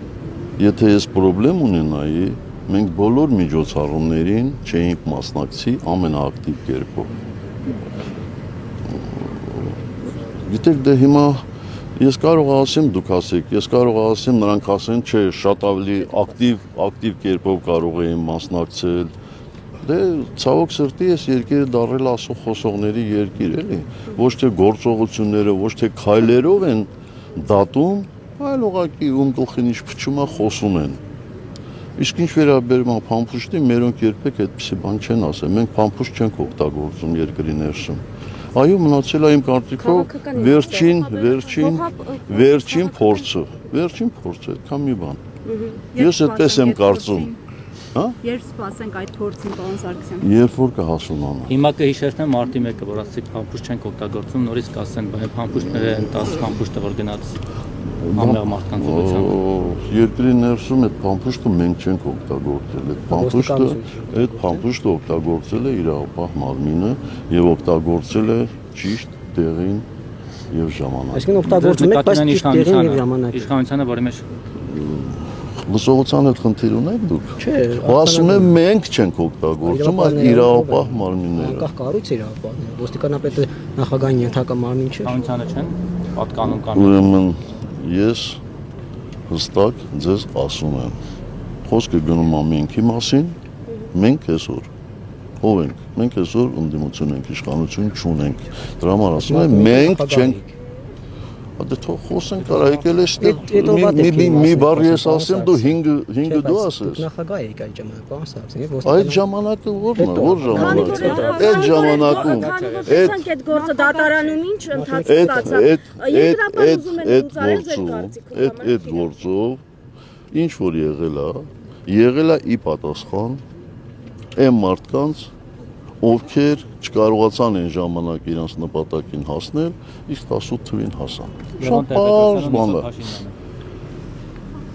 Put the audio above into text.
Եթե ես խնդրեմ ունենայի, մենք բոլոր միջոցառումներին չէինք մասնակցի ամենաակտիվ կերպով։ Գիտեք, դե հիմա ես կարող եմ ասեմ, դուք ասեք, ես կարող եմ ասեմ, նրանք ասեն, չէ, շատ ավելի ակտիվ, ակտիվ կերպով կարող էին մասնակցել։ Դե ցավոք սրտի ես երկիրը դարել ասող խոսողների երկիր էլի, ոչ թե գործողությունները, ոչ թե քայլերով են դատում, այլ ուղղակի ում գլխին ինչ փչում է խոսում են։ Իսկ ինչ վերաբերում է փամփուշտի, մերոնք երբեք այդպեսի բան չեն ասել։ Մենք փամփուշտ չենք օգտագործում երկրի ներսում։ Այո, մնացել է իմ կարծիքով վերջին, վերջին, վերջին փորձը, վերջին փորձը, այդքան մի բան։ Ես այդպես եմ կարծում։ Հա? Երբ սպասենք այդ փորձին, պարոն Սարգսյան։ Երբ որ կհասունանա։ Հիմա կհիշեցնեմ մարտի 1-ը, որ ասացի փամփուշտ չենք օգտագործում, նորից կասեն, բայց փամփուշտները են 10 փամփուշտը որ գնաց համեղ մարդկանց ուղղությամբ։ Երկրի ներսում այդ փամփուշտը մենք չենք օգտագործել։ Այդ փամփուշտը, այդ փամփուշտը օգտագործել է իրավապահ մարմինը եւ օգտագործել է ճիշտ տեղին եւ ժամանակ։ Այսինքն օգտագործում եք, բայց ճիշտ տեղին եւ ժամանակ։ Իշխանությանը, որի մեջ Լսողության հետ խնդիր ունեք դուք։ Չէ, Ու ասում եմ մենք չենք օգտագործում, այլ իրավապահ մարմինները։ Անկախ կառույց իրավապահ։ Ոստիկանապետը նախագահային ենթակա մարմին չէ։ իշխանությանը չեն պատկանում կամ Ուրեմն ես հստակ ձեզ ասում եմ։ Խոսքը գնում է մենքի մասին, մենք այսօր ով ենք։ Մենք այսօր ընդդիմություն ենք, իշխանություն չունենք։ Դրա համար ասում եմ, մենք չենք Դե թող խոսենք, արա եկել Էդ- էդ մի մի մի, բառ ես ասեմ, դու Սարգսյան։ 5 5 դու ասես։ Նախագահ եք այդ ժամանակ, Սարգսյան, եւ Այդ ժամանակը ո՞րն է, ո՞ր ժամանակ։ Այդ ժամանակում այդ այդ գործը դատարանում ինչ ընթացք այդ ստացավ։ այդ այդ այդ ձեր գործով, այդ այդ գործով ինչ որ եղել է, եղել է ի պատասխան այն մարդկանց, ովքեր չկարողացան այն ժամանակ իրենց նպատակին հասնել, իսկ 18 թվին հասան։ Շատ բարձ բան է։